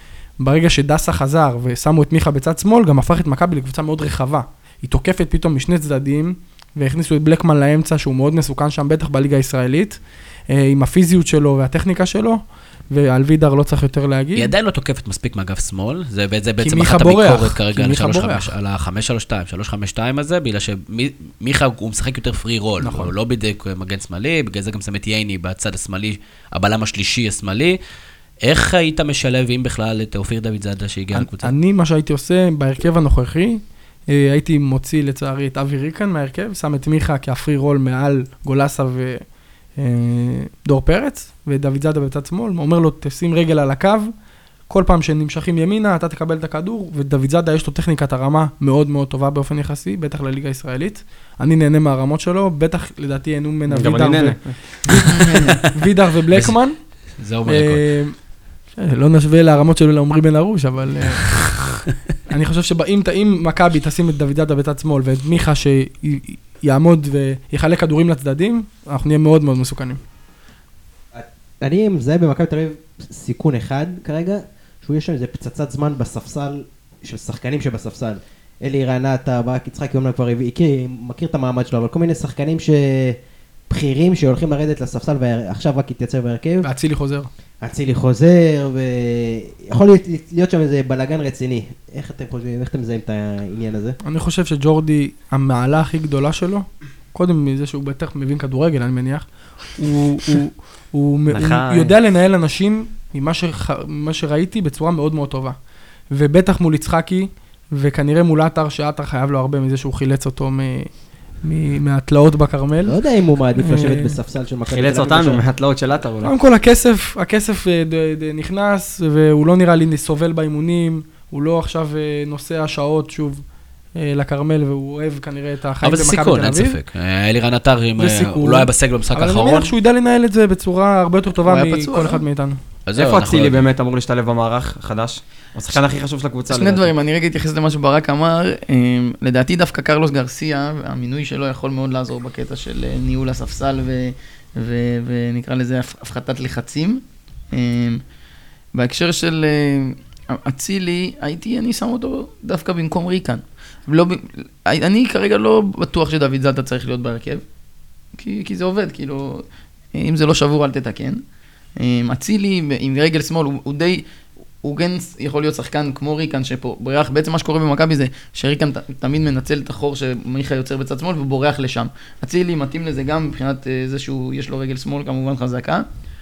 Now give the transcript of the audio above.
ברגע שדסה חזר ושמו את מיכה בצד שמאל, גם הפך את מכבי לקבוצה מאוד רחבה. היא תוקפת פתאום משני צדדים, והכניסו את בלקמן לאמצע, שהוא מאוד מסוכן שם, בטח בליגה הישראלית, אה, עם הפיזיות שלו והטכניקה שלו, ועל וידר לא צריך יותר להגיד. היא עדיין לא תוקפת מספיק מאגף שמאל, זה, זה בעצם אחת בורח, הביקורת כרגע על מיכה 3-5 בורח. על ה-5-3-2, 3-5-2 הזה, בגלל שמיכה הוא משחק יותר פרי רול, נכון. הוא לא בדיוק מגן שמאלי, בגלל זה גם שם את ייני בצד השמאלי, הבלם השלישי השמאלי. איך היית משלב, אם בכלל, את אופיר דוד זאדה שהגיע לקבוצה? אני, מה שהייתי עושה בהרכב הנוכחי, אה, הייתי מוציא לצערי את אבי ריקן מההרכב, שם את מיכה כהפרי רול מעל גולסה ודור פרץ, ודוד זאדה בצד שמאל, אומר לו, תשים רגל על הקו, כל פעם שנמשכים ימינה, אתה תקבל את הכדור, ודוד זאדה יש לו טכניקת הרמה מאוד מאוד טובה באופן יחסי, בטח לליגה הישראלית. אני נהנה מהרמות שלו, בטח לדעתי ייהנו ממנה וידר ובלקמן. זה אומר הכל. אה, לא נשווה לרמות של עמרי בן ארוש, אבל אה, אני חושב שאם אם מכבי תשים את דוד זאדה בצד שמאל ואת מיכה שיעמוד ויחלק כדורים לצדדים, אנחנו נהיה מאוד מאוד מסוכנים. אני מזהה במכבי תל אביב סיכון אחד כרגע, שהוא יש שם איזה פצצת זמן בספסל של שחקנים שבספסל. אלי רענתה, ברק יצחקי אומנם כבר הביא- הכיר, מכיר את המעמד שלו, אבל כל מיני שחקנים שבכירים שהולכים לרדת לספסל ועכשיו רק התייצב בהרכב. ואצילי חוזר. אצילי חוזר, ויכול להיות, להיות שם איזה בלאגן רציני. איך אתם חושבים, איך אתם מזהים את העניין הזה? אני חושב שג'ורדי, המעלה הכי גדולה שלו, קודם מזה שהוא בטח מבין כדורגל, אני מניח, הוא, הוא, הוא, הוא, נחי. הוא יודע לנהל אנשים ממה, שח, ממה שראיתי בצורה מאוד מאוד טובה. ובטח מול יצחקי, וכנראה מול עטר, שעטר חייב לו הרבה מזה שהוא חילץ אותו מ- מהתלאות בכרמל. לא יודע אם הוא מעדיף אה, לשבת בספסל של מכבי תל אביב. חילץ אותנו. מהתלאות של עטר אולי. קודם כל הכסף, הכסף אה, נכנס, והוא לא נראה לי סובל באימונים, הוא לא עכשיו אה, נוסע שעות שוב לכרמל, והוא אוהב כנראה את החיים אבל זה במכבי סיכון, תל אין אביב. ספק. אלירן עטר. הוא לא היה בסגל במשחק אבל אני האחרון, מניח שהוא ידע לנהל את זה בצורה הרבה יותר טובה מכל לא? אחד מאיתנו. אז איפה אצילי באמת אמור להשתלב במערך החדש? הוא השחקן הכי חשוב של הקבוצה. שני. דברים, אני רגע אתייחס למה שברק אמר. אמ, לדעתי דווקא קרלוס גרסיה, המינוי שלו יכול מאוד לעזור בקטע של אה, ניהול הספסל ונקרא לזה הפ- הפחתת לחצים. אמ, בהקשר של אה, אצילי, הייתי, אני שם אותו דווקא במקום ריקן. לא, אני כרגע לא בטוח שדוד זאדה צריך להיות בהרכב, כי, כי זה עובד, כאילו, אם זה לא שבור אל תתקן. אמ, אצילי עם רגל שמאל, הוא, הוא די, הוא כן יכול להיות שחקן כמו ריקן שפה בורח, בעצם מה שקורה במכבי זה שריקן ת, תמיד מנצל את החור שמיכה יוצר בצד שמאל והוא בורח לשם. אצילי מתאים לזה גם מבחינת אה, זה שהוא, יש לו רגל שמאל כמובן חזקה.